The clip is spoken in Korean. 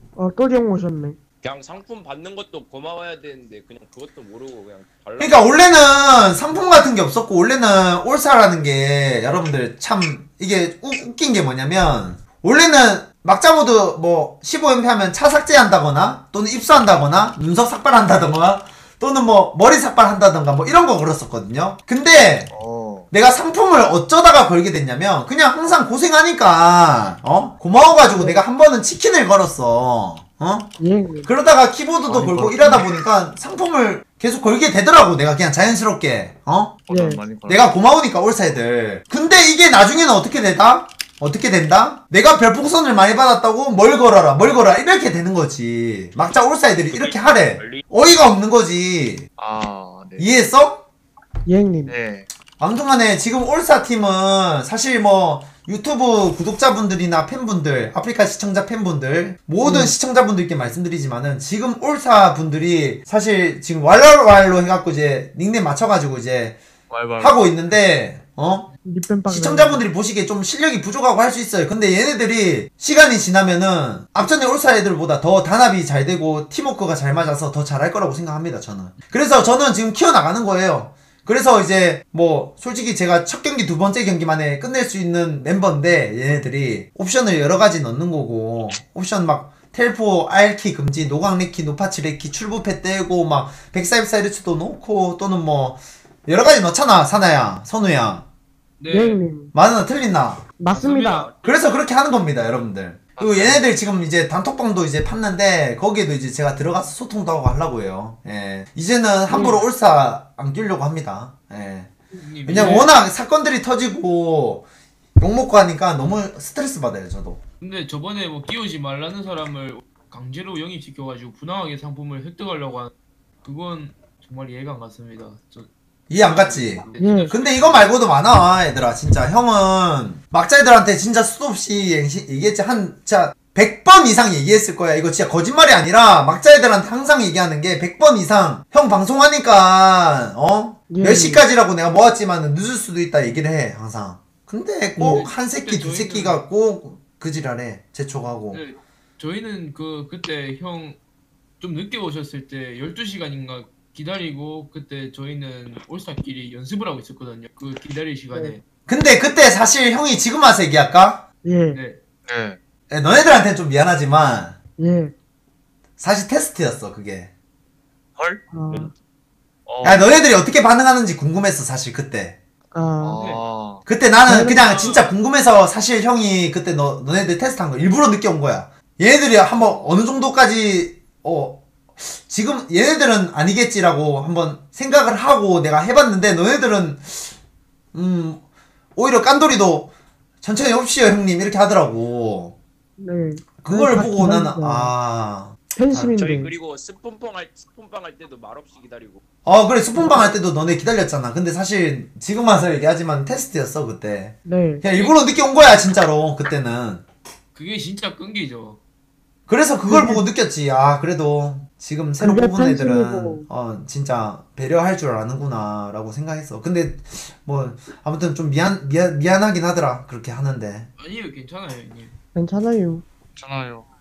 어, 또령 오셨네. 그냥 상품 받는 것도 고마워야 되는데 그냥 그것도 모르고 그냥 달라. 그러니까 원래는 상품 같은 게 없었고 원래는 올사라는 게 여러분들 참 이게 우- 웃긴 게 뭐냐면 원래는 막자모드 뭐 15연패 하면 차 삭제한다거나 또는 입수한다거나 눈썹 삭발한다거나 또는 뭐 머리 삭발한다던가 뭐 이런 거 걸었었거든요. 근데 어. 내가 상품을 어쩌다가 걸게 됐냐면 그냥 항상 고생하니까 어 고마워가지고 내가 한 번은 치킨을 걸었어. 어 예. 그러다가 키보드도 많이 걸고 걸었네. 이러다 보니까 상품을 계속 걸게 되더라고 내가 그냥 자연스럽게 어 어, 예. 많이. 내가 고마우니까 올사애들 근데 이게 나중에는 어떻게 되다 어떻게 된다 내가 별풍선을 많이 받았다고 뭘 걸어라 뭘 걸어라 이렇게 되는 거지 막자 올사애들이 이렇게 하래 어이가 없는 거지 아, 네. 이해했어 예 형님. 네. 아무튼간에 지금 올사 팀은 사실 뭐 유튜브 구독자분들이나 팬분들, 아프리카 시청자 팬분들, 모든 음. 시청자분들께 말씀드리지만은 지금 올사 분들이 사실 지금 왈랄왈로 해갖고 이제 닉네임 맞춰가지고 이제 말말. 하고 있는데 어. 시청자분들이 보시기에 좀 실력이 부족하고 할 수 있어요. 근데 얘네들이 시간이 지나면은 앞전에 올사 애들보다 더 단합이 잘 되고 팀워크가 잘 맞아서 더 잘할 거라고 생각합니다. 저는. 그래서 저는 지금 키워나가는 거예요. 그래서 이제 뭐 솔직히 제가 첫 경기 두 번째 경기만에 끝낼 수 있는 멤버인데 얘네들이 옵션을 여러 가지 넣는 거고 옵션 막 텔포, 알키 금지, 노광레키, 노파치 레키, 출부패 떼고 막 백사입사이르츠도 놓고 또는 뭐 여러 가지 넣잖아 사나야, 선우야. 예 네. 맞나 틀린나? 맞습니다. 그래서 그렇게 하는 겁니다, 여러분들. 그리고 얘네들 지금 이제 단톡방도 이제 팠는데 거기에도 이제 제가 들어가서 소통도 하고 하려고 해요. 예. 이제는 함부로 올사 안 끼려고 합니다. 예. 왜냐 면 워낙 사건들이 터지고 욕먹고 하니까 너무 스트레스 받아요, 저도. 근데 저번에 뭐 끼우지 말라는 사람을 강제로 영입시켜가지고 분황하게 상품을 획득하려고 한 그건 정말 이해가 안 갔습니다. 저 이해 안 갔지? 예. 근데 이거 말고도 많아, 얘들아. 진짜 형은 막자 애들한테 진짜 수도 없이 얘기- 얘기했지. 한, 진짜 100번 이상 얘기했을 거야. 이거 진짜 거짓말이 아니라 막자 애들한테 항상 얘기하는 게 100번 이상 형 방송하니까 어? 예. 몇 시까지라고 내가 모았지만 늦을 수도 있다 얘기를 해, 항상. 근데 꼭 예. 한 새끼, 두 저희는- 새끼가 꼭 그지랄해. 재촉하고. 네, 저희는 그 그때 형 좀 늦게 오셨을 때 12시간인가 기다리고 그때 저희는 올스타끼리 연습을 하고 있었거든요. 그 기다릴 시간에. 근데 그때 사실 형이 지금 와서 얘기할까? 예. 네. 네. 예, 너네들한테는 좀 미안하지만 예. 사실 테스트였어, 그게. 헐? 아. 어. 야, 너네들이 어떻게 반응하는지 궁금했어, 사실 그때. 아. 아. 그때 나는 그냥 그- 진짜 궁금해서 사실 형이 그때 너, 너네들 테스트한 거 일부러 늦게 온 거야. 얘네들이 한번 어느 정도까지, 어, 지금 얘네들은 아니겠지라고 한번 생각을 하고 내가 해봤는데 너네들은, 음, 오히려 깐돌이도 천천히 옵시요 형님 이렇게 하더라고. 네. 그걸 다 보고 나는. 아. 팬심인데. 저희 그리고 스폰빵 할 스폰빵 할 때도 말없이 기다리고 어, 그래, 스폰방 할 때도 너네 기다렸잖아. 근데 사실 지금 와서 얘기하지만 테스트였어, 그때. 네. 그냥 일부러 늦게 온 거야, 진짜로, 그때는. 그게 진짜 끈기죠. 그래서 그걸 보고 느꼈지. 아, 그래도 지금 새로 뽑은 애들은. 어 진짜 배려할 줄 아는구나라고 생각했어. 근데 뭐 아무튼 좀 미안 미안 미안하긴 하더라 그렇게 하는데 아니에요 괜찮아요 형님 괜찮아요. 괜찮아요.